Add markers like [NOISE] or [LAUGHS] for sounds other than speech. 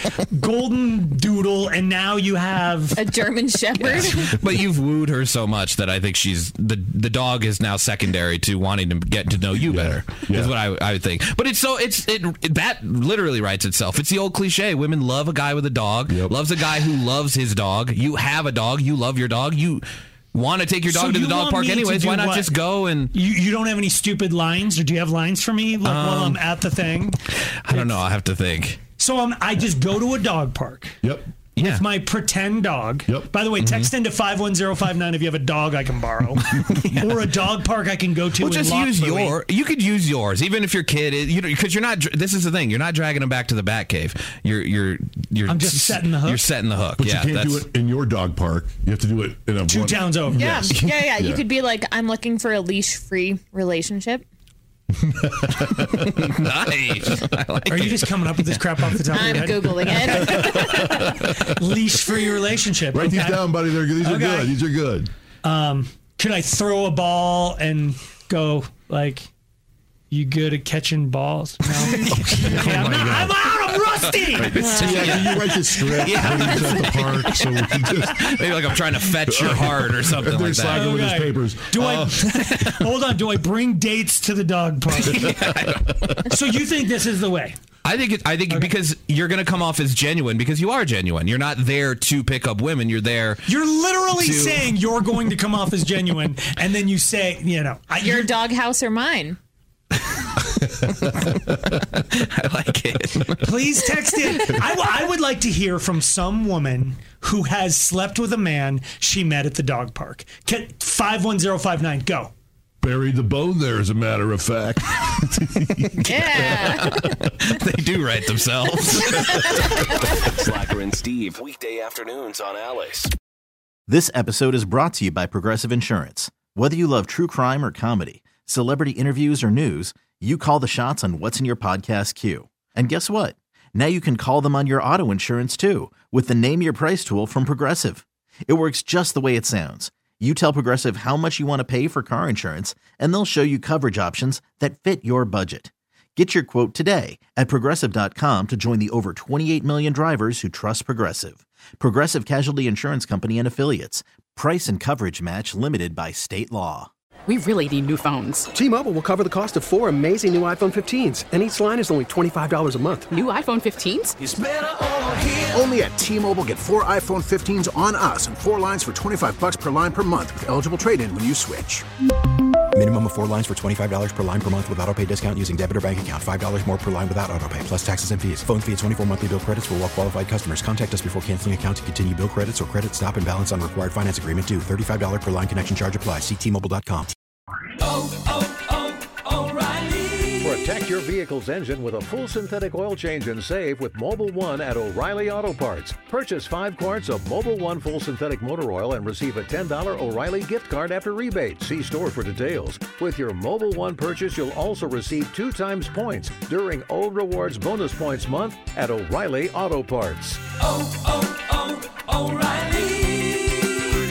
golden doodle, and now you have. [LAUGHS] A [LAUGHS] German Shepherd. but you've wooed her so much that I think she's the the dog is now secondary to wanting to get to know you better. Is Yeah. what I, I would think. But it's so it's it that literally writes itself. It's the old cliche: women love a guy with a dog, Yep. loves a guy who loves his dog. You have a dog, you love your dog, you want to take your dog So to the you dog want park me to anyways. do Why not what? just go and You, you don't have any stupid lines, or do you have lines for me like, while Um, I'm at the thing? I don't know. I have to think. So I'm, I just go to a dog park. Yep. Yeah. My pretend dog. Yep. Mm-hmm. By the way, text into 51059 if you have a dog I can [LAUGHS] borrow or a dog park I can go to. Well, and just lock use for a week. your. You could use yours, even if your kid is. You know, because you're not. dr- This is the thing. You're not dragging them back to the bat cave. You're. You're. You're. I'm just s- setting the hook. You're setting the hook. But yeah. you can't that's, do it in your dog park. You have to do it in a two one- towns over. Yeah, yeah, yeah. You Yeah. could be like, I'm looking for a leash free relationship. nice. I like Are you it. just coming up with this crap off the top I'm of your head? Googling [LAUGHS] it. Leash free relationship. Write these Okay. down, buddy. They're, these are Okay. good. These are good. Could I throw a ball and go like? You good at catching balls? [LAUGHS] No. Oh, Okay, I'm, not, I'm out. I'm rusty. Yeah, can you write the script yeah. when he's at the park so we can just Maybe like I'm trying to fetch your heart or something they're like that. slacking with his Okay. papers. Do I [LAUGHS] hold on? Do I bring dates to the dog park? so you think this is the way? I think. It, I think because you're gonna come off as genuine because you are genuine. You're not there to pick up women. You're there. [LAUGHS] You're literally To- saying you're going to come off as genuine, and then you say, you know, I, Your dog house or [LAUGHS] mine? I like [LAUGHS] it. Please text in. I, w- I would like to hear from some woman who has slept with a man she met at the dog park. Can, 51059, go. Buried the bone there, as a matter of fact. Yeah. they do write themselves. Slacker and Steve, weekday afternoons on Alice. This episode is brought to you by Progressive Insurance. Whether you love true crime or comedy, celebrity interviews or news, you call the shots on what's in your podcast queue. And guess what? Now you can call them on your auto insurance too with the Name Your Price tool from Progressive. It works just the way it sounds. You tell Progressive how much you want to pay for car insurance, and they'll show you coverage options that fit your budget. Get your quote today at progressive.com to join the over 28 million drivers who trust Progressive. Progressive Casualty Insurance Company and Affiliates. Price and coverage match limited by state law. We really need new phones. T-Mobile will cover the cost of four amazing new iPhone 15s, and each line is only $25 a month. New iPhone 15s? Only at T-Mobile, get four iPhone 15s on us and four lines for 25 bucks per line per month with eligible trade-in when you switch. Minimum of four lines for $25 per line per month with auto pay discount using debit or bank account. $5 more per line without auto pay, plus taxes and fees. Phone fee at 24 monthly bill credits for all qualified customers. Contact us before canceling account to continue bill credits or credit stop and balance on required finance agreement due. $35 per line connection charge apply. Ctmobile.com. Protect your vehicle's engine with a full synthetic oil change and save with Mobile One at O'Reilly Auto Parts. Purchase five quarts of Mobile One full synthetic motor oil and receive a $10 O'Reilly gift card after rebate. See store for details. With your Mobile One purchase, you'll also receive two times points during O Rewards Bonus Points Month at O'Reilly Auto Parts. Oh, oh, oh, O'Reilly.